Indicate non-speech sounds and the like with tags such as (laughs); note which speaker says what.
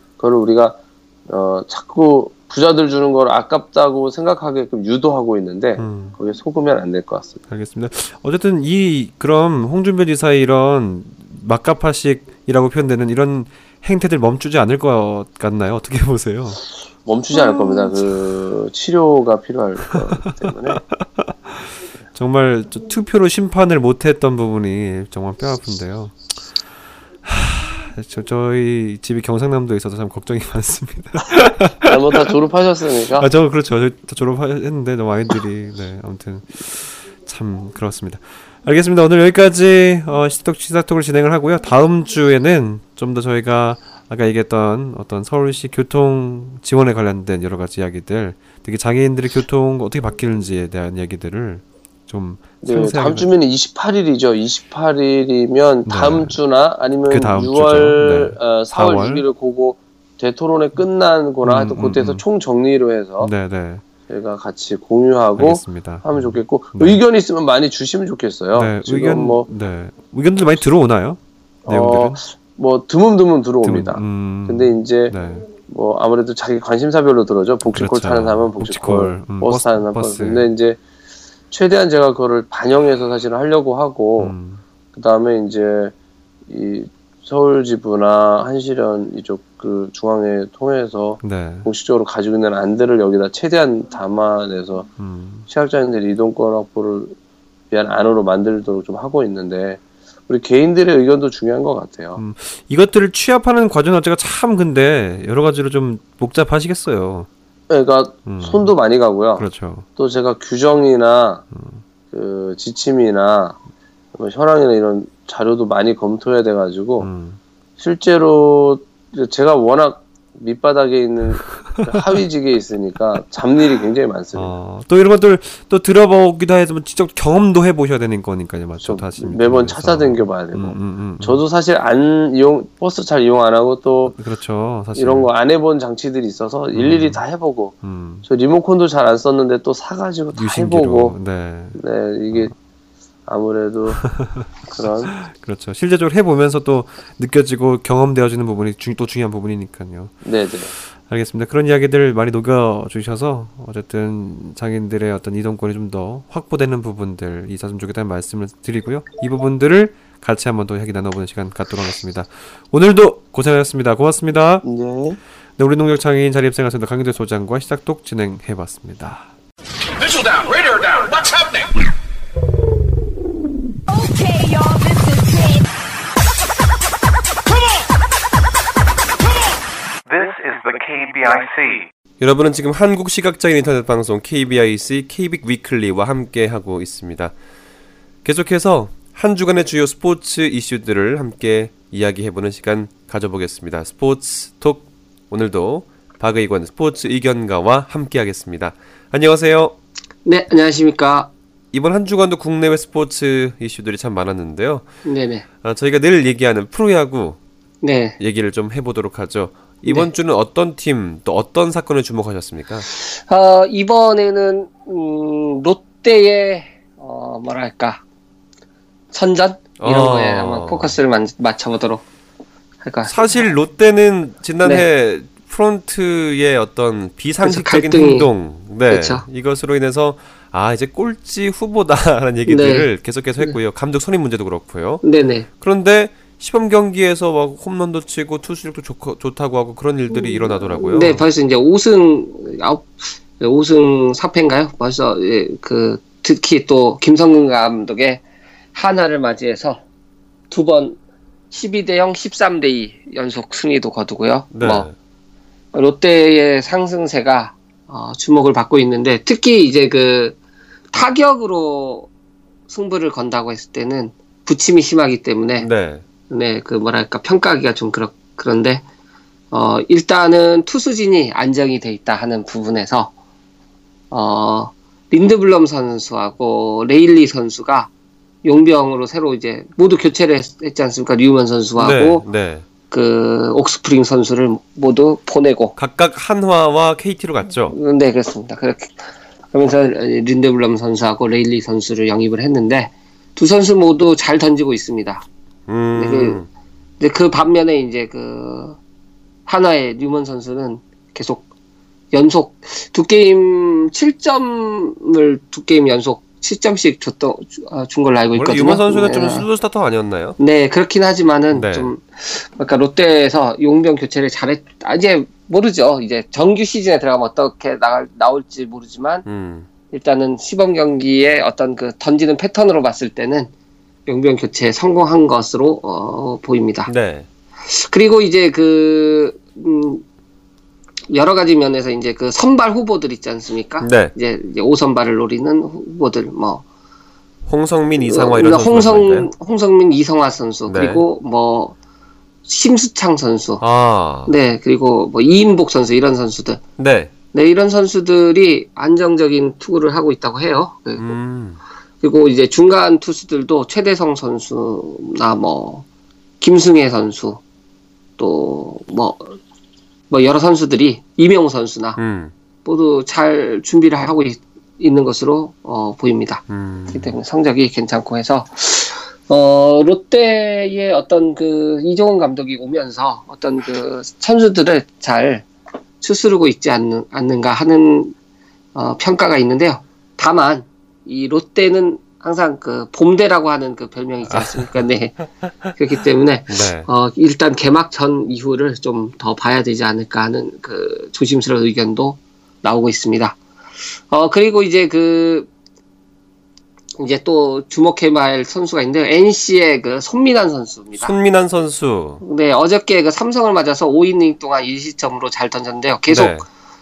Speaker 1: 그걸 우리가 어, 자꾸 부자들 주는 걸 아깝다고 생각하게끔 유도하고 있는데
Speaker 2: 음.
Speaker 1: 거기에 속으면 안 될 것 같습니다.
Speaker 2: 알겠습니다. 어쨌든 이 그럼 홍준표 지사의 이런 막가파식이라고 표현되는 이런 행태들 멈추지 않을 것 같나요? 어떻게 (laughs) 보세요?
Speaker 1: 멈추지 않을 겁니다. 그 치료가 필요할 거기 때문에 (laughs)
Speaker 2: 정말 저 투표로 심판을 못했던 부분이 정말 뼈아픈데요. 하, 저 저희 집이 경상남도에 있어서 참 걱정이 (laughs) 많습니다.
Speaker 1: 뭐다 졸업하셨으니까
Speaker 2: 아, 저 그렇죠. 저 다 졸업했는데 너무 아이들이 네 아무튼 참 그렇습니다. 알겠습니다. 오늘 여기까지 어, 시톡 시사톡을 진행을 하고요. 다음 주에는 좀 더 저희가 아까 얘기했던 어떤 서울시 교통 지원에 관련된 여러 가지 이야기들, 특히 장애인들의 교통 어떻게 바뀌는지에 대한 이야기들을 좀
Speaker 1: 네, 다음 주면 28일이죠. 28일이면 다음
Speaker 2: 네.
Speaker 1: 주나 아니면
Speaker 2: 그 다음
Speaker 1: 6월,
Speaker 2: 주죠. 네.
Speaker 1: 어, 4월,
Speaker 2: 4월.
Speaker 1: 6일을 보고 대토론회 끝난 거나
Speaker 2: 음,
Speaker 1: 하여튼
Speaker 2: 음,
Speaker 1: 그때서
Speaker 2: 음.
Speaker 1: 총 정리로 해서
Speaker 2: 네 네
Speaker 1: 저희가 같이 공유하고
Speaker 2: 알겠습니다.
Speaker 1: 하면 좋겠고
Speaker 2: 네.
Speaker 1: 의견 있으면 많이 주시면 좋겠어요.
Speaker 2: 네, 의견
Speaker 1: 뭐,
Speaker 2: 네 의견들 많이 들어오나요? 내용들은
Speaker 1: 어, 뭐 드문드문 들어옵니다.
Speaker 2: 음,
Speaker 1: 근데 이제
Speaker 2: 네.
Speaker 1: 뭐 아무래도 자기 관심사별로 들어죠. 복지콜
Speaker 2: 그렇죠.
Speaker 1: 타는 사람은 복지콜,
Speaker 2: 복지콜, 음,
Speaker 1: 버스
Speaker 2: 버스,
Speaker 1: 타는 사람은
Speaker 2: 버스.
Speaker 1: 버스. 근데 이제 최대한 제가 그거를 반영해서 사실은 하려고 하고
Speaker 2: 음,
Speaker 1: 그 다음에 이제 이 서울 지부나 한시련 이쪽 그 중앙회 통해서
Speaker 2: 네.
Speaker 1: 공식적으로 가지고 있는 안들을 여기다 최대한 담아내서
Speaker 2: 음.
Speaker 1: 시각장애인들이 이동권 확보를 위한 안으로 만들도록 좀 하고 있는데 우리 개인들의 의견도 중요한 것 같아요.
Speaker 2: 음. 이것들을 취합하는 과정 자체가 참 근데 여러 가지로 좀 복잡하시겠어요.
Speaker 1: 그러니까
Speaker 2: 음.
Speaker 1: 손도 많이 가고요.
Speaker 2: 그렇죠.
Speaker 1: 또 제가 규정이나 그 지침이나 뭐 현황이나 이런 자료도 많이 검토해야 돼가지고
Speaker 2: 음.
Speaker 1: 실제로 제가 워낙 밑바닥에 있는 그 하위직에 있으니까 잡일이 굉장히 많습니다.
Speaker 2: 어, 또 이런 것들 또 들어보기도 해서 뭐 직접 경험도 해보셔야 되는 거니까요, 맞죠?
Speaker 1: 좀
Speaker 2: 다시
Speaker 1: 매번. 찾아다녀 봐야 되고
Speaker 2: 음, 음, 음, 음.
Speaker 1: 저도 사실 안 이용 버스 잘 이용 안 하고 또
Speaker 2: 그렇죠, 사실
Speaker 1: 이런 거 안 해본 장치들이 있어서 일일이 다 해보고
Speaker 2: 음.
Speaker 1: 저 리모컨도 잘 안 썼는데 또 사가지고 다
Speaker 2: 유심기로,
Speaker 1: 해보고
Speaker 2: 네,
Speaker 1: 네 이게 아무래도 (laughs) 그런
Speaker 2: 그렇죠. 실제적으로 해보면서 또 느껴지고 경험되어지는 부분이 중, 또 중요한 부분이니까요.
Speaker 1: 네네
Speaker 2: 알겠습니다. 그런 이야기들 많이 녹여 주셔서 어쨌든 장인들의 어떤 이동권이 좀 더 확보되는 부분들 있었으면 좋겠다는 말씀을 드리고요. 이 부분들을 같이 한번 더 이야기 나눠보는 시간 갖도록 하겠습니다. 오늘도 고생하셨습니다. 고맙습니다.
Speaker 1: 네.
Speaker 2: 네, 우리 농력 장애인 자립생활센터 강규대 소장과 시작독 진행해봤습니다.
Speaker 3: The KBIC.
Speaker 4: 여러분은 지금 한국 시각장애인 인터넷 방송 KBIC KBIC 위클리와 함께 하고 있습니다. 계속해서 한 주간의 주요 스포츠 이슈들을 함께 이야기해보는 시간 가져보겠습니다. 스포츠 톡 오늘도 박의권 스포츠 의견가와 함께하겠습니다. 안녕하세요.
Speaker 5: 네, 안녕하십니까.
Speaker 4: 이번 한 주간도 국내외 스포츠 이슈들이 참 많았는데요.
Speaker 5: 네네.
Speaker 4: 아, 저희가 늘 얘기하는 프로야구
Speaker 5: 네.
Speaker 4: 얘기를 좀 해보도록 하죠. 이번 주는 어떤 팀 또 어떤 사건을 주목하셨습니까?
Speaker 5: 어, 이번에는, 음, 롯데의, 어, 뭐랄까, 선전? 이런
Speaker 4: 어.
Speaker 5: 거에 한번 포커스를 만- 맞춰보도록 할까.
Speaker 4: 사실 롯데는 지난해
Speaker 5: 네.
Speaker 4: 프론트의 어떤 비상식적인
Speaker 5: 그래서 갈등이-
Speaker 4: 행동, 네,
Speaker 5: 그렇죠.
Speaker 4: 이것으로 인해서 아 이제 꼴찌 후보다라는 얘기들을
Speaker 5: 네.
Speaker 4: 계속해서 했고요. 감독 선임 문제도 그렇고요.
Speaker 5: 네네.
Speaker 4: 그런데 시범 경기에서 막 홈런도 치고 투수력도 좋고, 좋다고 하고 그런 일들이 일어나더라고요.
Speaker 5: 네, 벌써 이제 5승, 아홉, 5승 4패인가요? 벌써, 예, 그, 특히 또 김성근 감독의 한화를 맞이해서 두 번 12대 0, 13대 2 연속 승리도 거두고요.
Speaker 4: 네.
Speaker 5: 뭐, 롯데의 상승세가 어, 주목을 받고 있는데 특히 이제 그 타격으로 승부를 건다고 했을 때는 부침이 심하기 때문에
Speaker 4: 네.
Speaker 5: 네, 그 뭐랄까 평가하기가 좀 그렇 그런데 어 일단은 투수진이 안정이 돼 있다 하는 부분에서 어 린드블럼 선수하고 레일리 선수가 용병으로 새로 이제 모두 교체를 했, 했지 않습니까? 류먼 선수하고
Speaker 4: 네, 네.
Speaker 5: 그 옥스프링 선수를 모두 보내고
Speaker 4: 각각 한화와 KT로 갔죠.
Speaker 5: 네 그렇습니다. 그렇게 그러면서 린드블럼 선수하고 레일리 선수를 영입을 했는데 두 선수 모두 잘 던지고 있습니다.
Speaker 4: 음,
Speaker 5: 네, 그- 근데 그 반면에 이제 그 하나의 류먼 선수는 계속 연속 두 게임 7점을 두 게임 연속 7점씩 줬던 아, 준 걸로 알고 있거든요.
Speaker 4: 유만 선수는 좀
Speaker 5: 네.
Speaker 4: 슬로 스타터 아니었나요?
Speaker 5: 네, 그렇긴 하지만은
Speaker 4: 네.
Speaker 5: 좀 그러니까 롯데에서 용병 교체를 잘했 아, 이제 모르죠. 이제 정규 시즌에 들어가면 어떻게 나갈 나올지 모르지만
Speaker 4: 음,
Speaker 5: 일단은 시범 경기에 어떤 그 던지는 패턴으로 봤을 때는 용병 교체에 성공한 것으로 어, 보입니다.
Speaker 4: 네.
Speaker 5: 그리고 이제 그, 음, 여러 가지 면에서 이제 그 선발 후보들 있지 않습니까?
Speaker 4: 네.
Speaker 5: 이제, 이제 5선발을 노리는 후보들, 뭐.
Speaker 4: 홍성민, 이상화 이런
Speaker 5: 어,
Speaker 4: 선수
Speaker 5: 홍성, 홍성민, 이성화 선수,
Speaker 4: 네.
Speaker 5: 그리고 뭐, 심수창 선수.
Speaker 4: 아,
Speaker 5: 네, 그리고 뭐, 이인복 선수, 이런 선수들.
Speaker 4: 네.
Speaker 5: 네, 이런 선수들이 안정적인 투구를 하고 있다고 해요. 그-
Speaker 4: 음,
Speaker 5: 그리고 이제 중간 투수들도 최대성 선수나 뭐 김승혜 선수 또뭐뭐 여러 선수들이 이명호 선수나
Speaker 4: 음,
Speaker 5: 모두 잘 준비를 하고 있, 는 것으로 어, 보입니다.
Speaker 4: 음.
Speaker 5: 그렇기 때문에 성적이 괜찮고 해서 어, 롯데의 어떤 그 이종훈 감독이 오면서 어떤 그 선수들을 잘 추스르고 있지 않는, 않는가 하는 어, 평가가 있는데요. 다만 이 롯데는 항상 그 봄대라고 하는 그 별명이 있지 않습니까? 네. 그렇기 때문에 (laughs)
Speaker 4: 네.
Speaker 5: 어, 일단 개막 전 이후를 좀 더 봐야 되지 않을까 하는 그 조심스러운 의견도 나오고 있습니다. 어, 그리고 이제 그, 이제 또 주목해봐야 할 선수가 있는데, NC의 그 손민환 선수입니다.
Speaker 4: 손민환 선수.
Speaker 5: 네, 어저께 그 삼성을 맞아서 5이닝 동안 1시점으로 잘 던졌는데요. 계속
Speaker 4: 네.